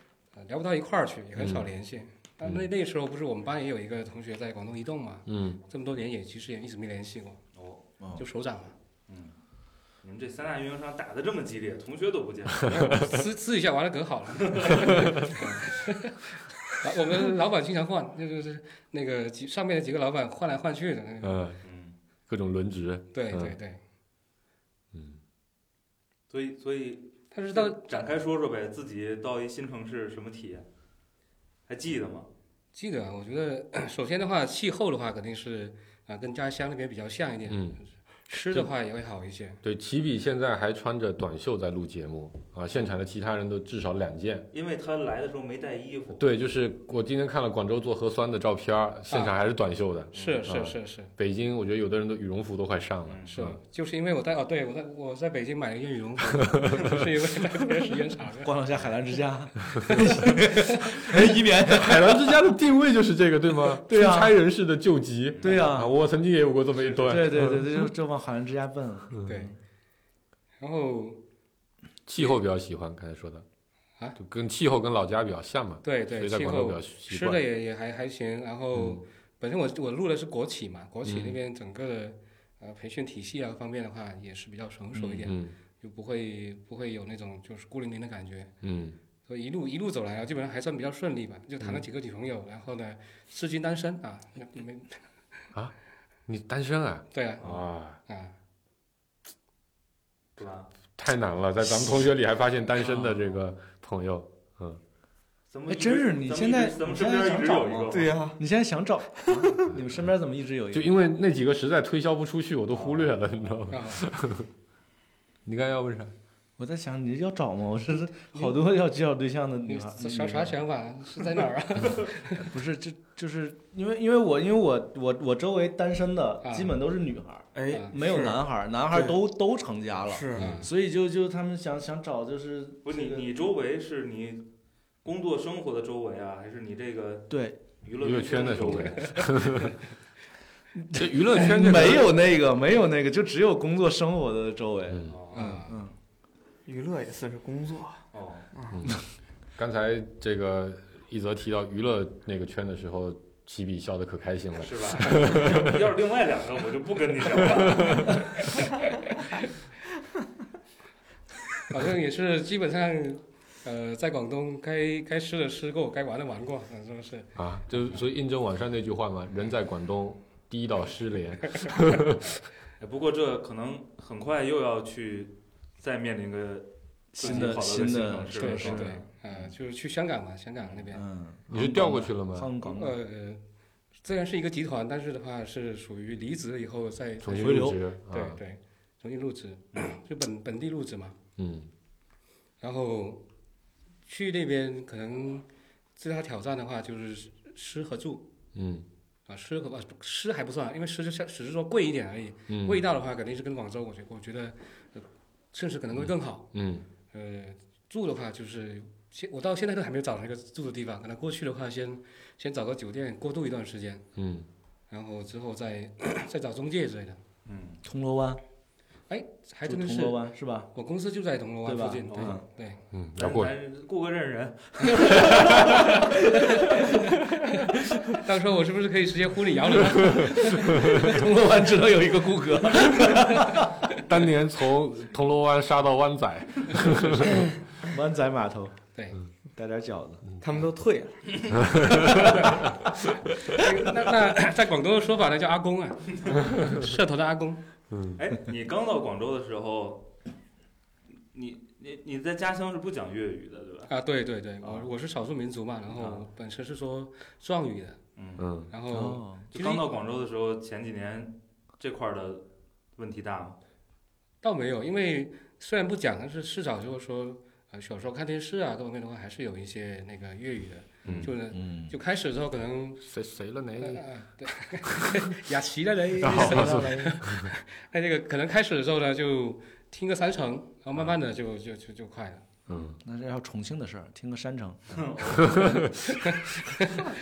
呃聊不到一块儿去，也很少嗯联系。但那那时候不是我们班也有一个同学在广东移动嘛，嗯，这么多年也其实也一直没联系过，哦，就首长嘛，嗯，你们这三大运营商打得这么激烈，同学都不见了，私私底下玩的可好了。 啊我们老板经常换，那就是那个几上面的几个老板换来换去的那个，呃，嗯，各种轮值，对嗯对对。嗯，所以所以但是到展开说说呗，自己到一新城市什么体验？还记得吗？记得啊，我觉得 首先的话，气候的话肯定是啊、跟家乡那边比较像一点。嗯，吃的话也会好一些。对，起笔现在还穿着短袖在录节目啊，现场的其他人都至少两件。因为他来的时候没带衣服，对，就是我今天看了广州做核酸的照片儿，现场还是短袖的。是啊是是是北京，我觉得有的人都羽绒服都快上 了。嗯是嗯，就是因为我在哦，对我在我在北京买了一件羽绒服， 是因为在这边时间长了。逛了下海澜之家，哎，一年， 海澜之家的定位就是这个，对吗？对啊出差人士的救急。对呀、啊，我曾经也有过这么一段。对对对对，就就往海澜之家奔了。嗯对，然后气候比较喜欢，刚才说的啊就跟气候跟老家比较像嘛，对所对，以在气广州比候较习吃惯。的也也还还行。然后嗯本身我我录的是国企嘛，国企嗯那边整个的呃培训体系啊方面的话也是比较成熟一点，嗯就不会不会有那种就是孤零零的感觉。嗯，所以一路一路走来，然啊后基本上还算比较顺利吧，就谈了几个女朋友，然后呢，至今单身啊，没没你单身啊？对啊啊，啊，是吧？太难了，在咱们同学里还发现单身的这个朋友，怎么哎，一直？真是你咱们现在一直咱你们现身在边一想直找有一个吗？，呀、你现在想找，啊你们身边怎么一直有一哦就个？因为那几个实在推销不出去，我都忽略了，你知道吗？啊，你看，要不是啥？我在想，你要找吗？我这是好多要介绍对象的你女孩，啥啥想法是在哪儿 啊？不是，这就是因为因为我因为我我我周围单身的啊基本都是女孩儿，哎，啊嗯没有是男孩儿，男孩儿对都都成家了，是嗯所以就就他们想想找就是不是这你个你周围是你工作生活的周围啊，还是你这个对娱娱乐乐圈的周周围围？， 这娱乐圈 这个没，有那个没有那个，就只有工作生活的周围。嗯，哦啊，嗯，娱乐也算是工作，哦，刚才这个一泽提到娱乐那个圈的时候，起笔笑得可开心了。是吧？ 要是另外两个，我就不跟你聊了。好像也是基本上，呃，在广东该该吃的吃过，该玩的玩过，反正是啊，就是所以印证网上那句话嘛，人在广东，第一岛失联。哎 不过这可能很快又要去再面临个新的更好新的的对城市对了，对，呃，就是去香港嘛，香港那边，嗯，你是调过去了吗？香港呃，虽然是一个集团，但是的话是属于离职了以后再重新回入流职。对啊，对，重新入职，就本本地入职嘛。嗯，然后去那边可能最大挑战的话就是吃和住嗯啊，吃和啊吃还不算，因为吃就像只是说贵一点而已。嗯，味道的话肯定是跟广州，我觉我觉得、呃甚至可能会更好。嗯呃，住的话就是现我到现在都还没有找到一个住的地方，可能过去的话先先找个酒店过渡一段时间，嗯然后之后再再找中介之类的。嗯，铜锣湾，哎还就真的铜是锣，湾是吧？我公司就在铜锣湾对吧附近，对嗯对。嗯，要咱过咱顾客认人，到时候我是不是可以直接呼你摇铃？铜锣湾只能有一个顾客。当年从铜锣湾杀到湾仔，湾仔码头，对，带点饺子。他们都退了，那那 在广东的说法呢叫阿公啊， 社头的阿公。哎，你刚到广州的时候，你你你在家乡是不讲粤语的对吧？啊，对对对，啊我我是少数民族嘛，然后啊本身是说壮语的，嗯，嗯，然后哦，其就实刚到广州的时候，前几年这块儿的问题大吗？倒没有，因为虽然不讲，但是至少就是说，呃，小时候看电视啊各方面的话，还是有一些那个粤语的，嗯就是嗯，就开始的时候可能。谁谁了呃呢？呃对，雅琪 了嘞，嗯哦 哎，这个可能开始的时候呢，就听个三成，然后慢慢的就就就就快了。嗯，那这要重庆的事儿，听个山 城。